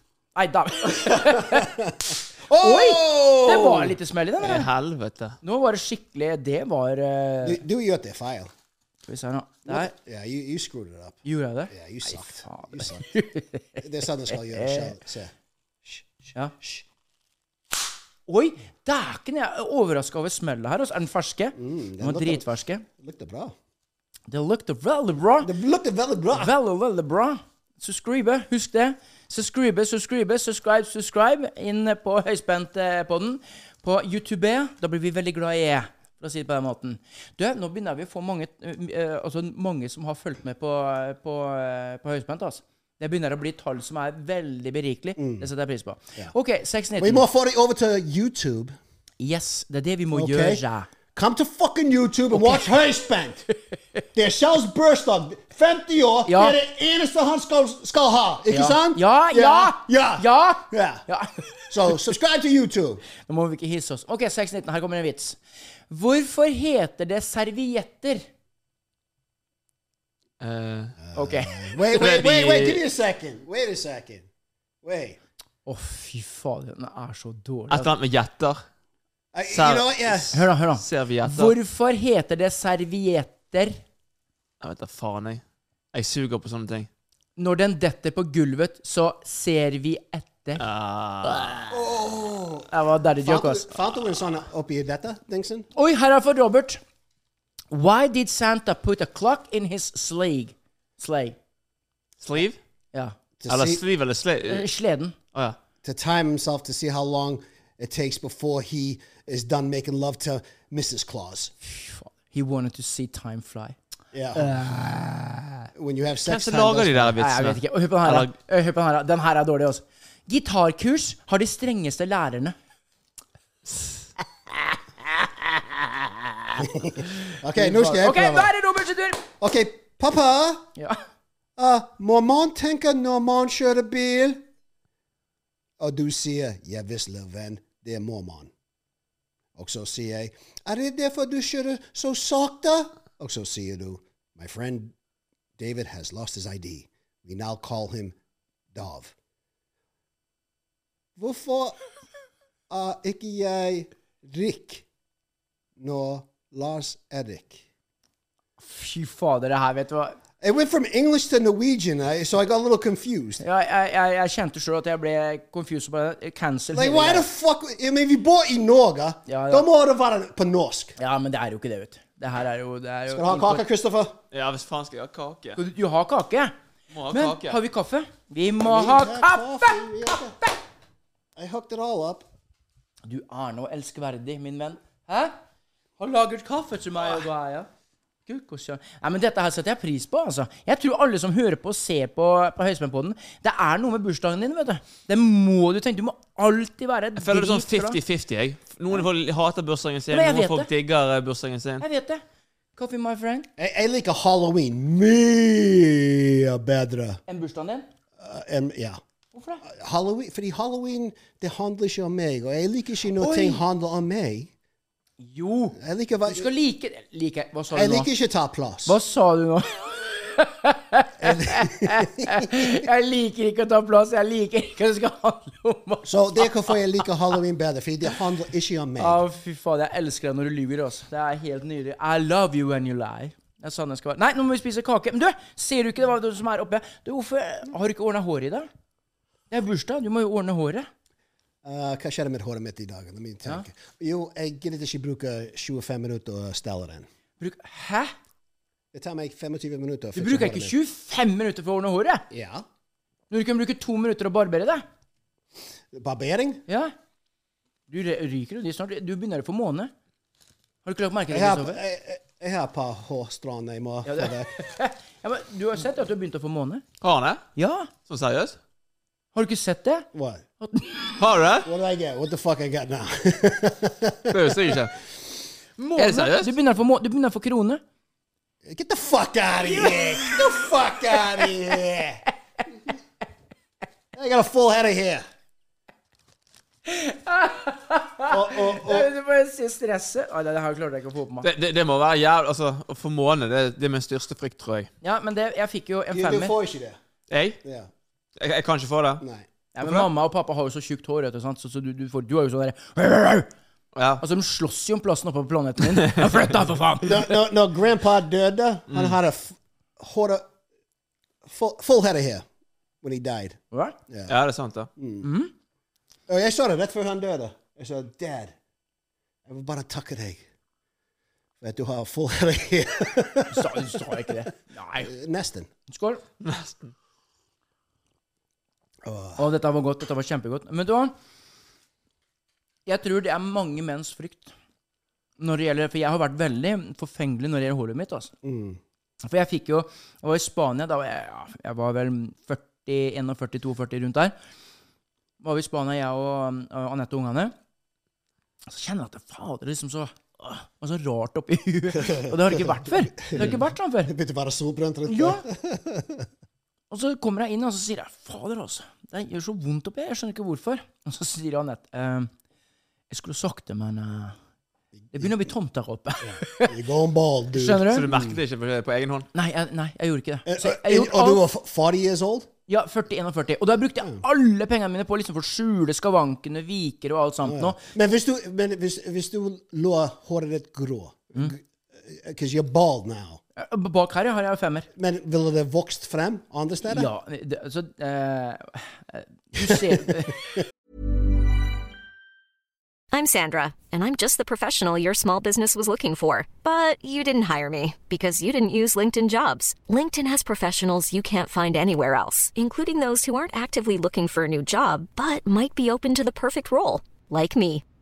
Nei, da Oi! Det var litt smell i den. I eller? helvete. Nå var det skikkelig Det var eh, Du, du gjør det feil. Skal vi se nå. Der Yeah, you, you screwed it up. gjorde jeg det. Yeah, you sucked. faen. You sucked. Det er sånn det skal gjøre. Shall, se. Ja. Oi! Dæken, jeg er overraska over smellet her. altså. Er den ferske? den var lukter- dritferske. Det lukter bra. Det lukter veldig bra. Det lukter veldig bra. Veldig, veldig bra. Subscribe, husk det. Subscribe, subscribe, subscribe, subscribe. Inn på Høyspentpodden på YouTube. Da blir vi veldig glad i e, for å si det på den måten. Du, nå begynner vi å få mange, eh, eh, altså mange som har fulgt med på, på, eh, på Høyspent. Altså. Det begynner å bli tall som er veldig berikelig. Det setter jeg pris på. OK, Mm. Vi må 619. få deg over til YouTube. Yes, det er det vi må ok? gjøre. Come to fucking YouTube and watch Høyspent! Det er Kjells bursdag. 50 år. Ja. Det er det eneste han skal, skal ha. Ikke sant? Ja, ja! Ja. ja. Ja. ja. So, subscribe to YouTube. Nå må vi ikke hisse oss. Ok, 619, her kommer en vits. Hvorfor heter det servietter? Eh, Ok. Wait, wait, wait, wait. Ready. Give me a second. Wait a second. Wait. Å, fy fader, den er så dårlig. altså. et eller annet med gjetter. I, you Sal- know what? Yeah. Hør da, hør da. Servietter. Hvorfor heter det servietter Jeg vet da faen, jeg. Jeg suger på sånne ting. når den detter på gulvet, så ser vi etter? Ah. Oh. Det var daddy joke, ass. Fant du en sånn oppi dette, Dingsen? Oi, her er for Robert. Why did Santa put a clock in his sleigh? Sleigh. Sleeve? Ja. To Eller see- sleeve eller sleeve? Eh, Sleden. Å ja. to time himself to see how long it takes before he is done making love to Mrs. Claus. He wanted to see time fly. Yeah. when you have Hvem sex som time lager goes de der Nei, jeg vitsene? vet ikke. Og Hør på den her. Eller- da. Eh, Hør på den her. da. Den her er dårlig også. Gitarkurs har de strengeste lærerne. Okay, nu skal jeg Ok, nå prøve. er det Roberts tur! Okay, pappa, Ja. uh, mormon tenker når man kjører bil. Og du sier, ja visst, lille venn, det er mormon. Og så sier jeg, er det derfor du kjører så sakte? Og så sier e du, my friend David has lost his ID. We now call him Dov. Hvorfor er ikke jeg Rick når Lars Erik? Fy fader, det her, vet du hva. It went from English to Norwegian, I, so I got a little confused. Ja, jeg, jeg, jeg kjente sjøl at jeg ble confused på det. Cancel. Like, hele why the greia. fuck? I mean, vi bor i Norge, Ja, ja. da må det være på norsk. Ja, men det er jo ikke det, vet du. Det her er jo, det er jo Skal du ha kake, Christopher? Ja, hvis faen skal jeg ha kake? Du, du har kake. Må ha Men kake. har vi kaffe? Vi må ha have kaffe! coffee, we have Kaffe! I hooked it all up. Du er nå elskverdig, min venn. Hæ? Har laget kaffe til Ah. meg og hva er jeg? Gud, hvor søren. Nei, men Dette her setter jeg pris på. altså. Jeg tror alle som hører på og ser på, på Høyspentpodden Det er noe med bursdagen din. vet du. Det må du tenke. Du må alltid være Jeg føler det er sånn dritglad. 50-50, jeg. Noen folk hater bursdagen sin, Ja, men jeg noen vet folk det. digger eh, bursdagen sin. Jeg vet det. Coffee, my friend. Jeg, jeg liker halloween mye bedre Enn bursdagen din? eh, enn Ja. Hvorfor det? Halloween, fordi halloween det handler ikke om meg, og jeg liker ikke når Oi. ting handler om meg. Jo, Jeg liker, du skal like Like Hva sa jeg du nå? liker ikke å ta plass. Hva sa du nå? jeg liker ikke å ta plass. Jeg liker ikke at det skal handle om meg. Så det er hvorfor jeg liker halloween bedre, fordi det handler ikke om meg. Å, fy faen. Jeg elsker deg når du lyver. Altså. Det er helt nydelig. I love you when you lie. Det er sånn det skal være. Nei, nå må vi spise kake. Men du, ser du ikke det var det som er oppe? Du, hvorfor har du ikke ordna håret i dag? Det er bursdag. Du må jo ordne håret. Eh, Eh, hva skjedde med håret mitt i dag? La meg tenke. Jo, jeg gidder ikke bruke 25 minutter å stelle den. Bruk, hæ? Det tar meg 25 minutter. å Du fikse bruker håret ikke mitt. 25 minutter for å ordne håret? Ja. Når du kan bruke to minutter å barbere deg? Barbering? Ja. Du re- ryker jo de snart. Du begynner å få måne. Har du ikke lagt merke til Jeg det, har, Kristoffer? jeg, jeg- jeg har et par hårstråner jeg må Ja, få det- vekk. Ja, men du har sett at du har begynt å få måne? Har han det? Ja. Sånn seriøst? Har du ikke sett det? What? Har du det? What did I get? What the fuck I got now? Det visste jeg ikke. Måne. seriøst? Du begynner å få, må du begynner å få krone. Get the fuck out of here! Get the fuck out of here! I got a full Oh, head of hair. Og, og, og, Du bare se stresset. Nei, det her klarte jeg ikke å få på meg. Det, det, det må være jævlig Altså, å få måne, det, det er min største frykt, tror jeg. Ja, men det, jeg fikk jo en du, du femmer. får ikke det. Jeg? Ja. Jeg, jeg kan ikke få det. Nei. Ja, men mamma og pappa har jo så tjukt hår, vet du, sant? så, så du, du, får, du har jo sånn derre Ja. Altså, de slåss jo om plassen oppe på planeten min. Ja, Flytt deg, for faen! Når, når, når grandpa døde, han hadde f- håret full, full head of hair when he died. Hva? ja, det er sant, det. Mm. Og jeg sa det rett før han døde. Jeg sa, Dad, jeg vil bare takke deg for at du har full head of hair. Sa, sa jeg ikke det? Nei. Nesten. Skål. Nesten. Å, dette var godt. Dette var kjempegodt. Men du hva? Jeg tror det er mange menns frykt. Når det gjelder, for jeg har vært veldig forfengelig når det gjelder håret mitt. Altså. For jeg fikk jo Jeg var i Spania. Da var jeg, ja, jeg var vel 41-42-40 rundt der. Var vi i Spania, jeg og og Anette og ungene. Så kjenner jeg at det fader liksom så åh, det var så rart oppi huet. Og det har det ikke vært før. Det har ikke vært sånn før. Begynte bare å solbrente litt. Ja. Og så kommer jeg inn, og så sier jeg, fader altså, det gjør så vondt oppi her, jeg skjønner ikke hvorfor. Og så sier Anette, eh, jeg skulle sagt det, men eh, det begynner å bli tomt der oppe. You're going bald, dude. Skjønner Så du? du merket det ikke på, på egen hånd? Nei jeg, nei, jeg gjorde ikke det. Eh, Så eh, jeg gjorde og du alt, var Mm. f- 40 years old? ja, 41 og da brukte jeg alle pengene mine på liksom for å skjule skavankene, viker og alt sånt nå. Men hvis du, men hvis, hvis du lå håret ditt grå Hm? Because you're bald now. Eh, Bak her har jeg femmer. nou. Men ville det vokst frem andre steder? Ja, det, så eh, eh, Du ser I'm Sandra, and I'm just the professional your small business was looking for. But you didn't hire me because you didn't use LinkedIn jobs. LinkedIn has professionals you can't find anywhere else, including those who aren't actively looking for a new job but might be open to the perfect role, like me.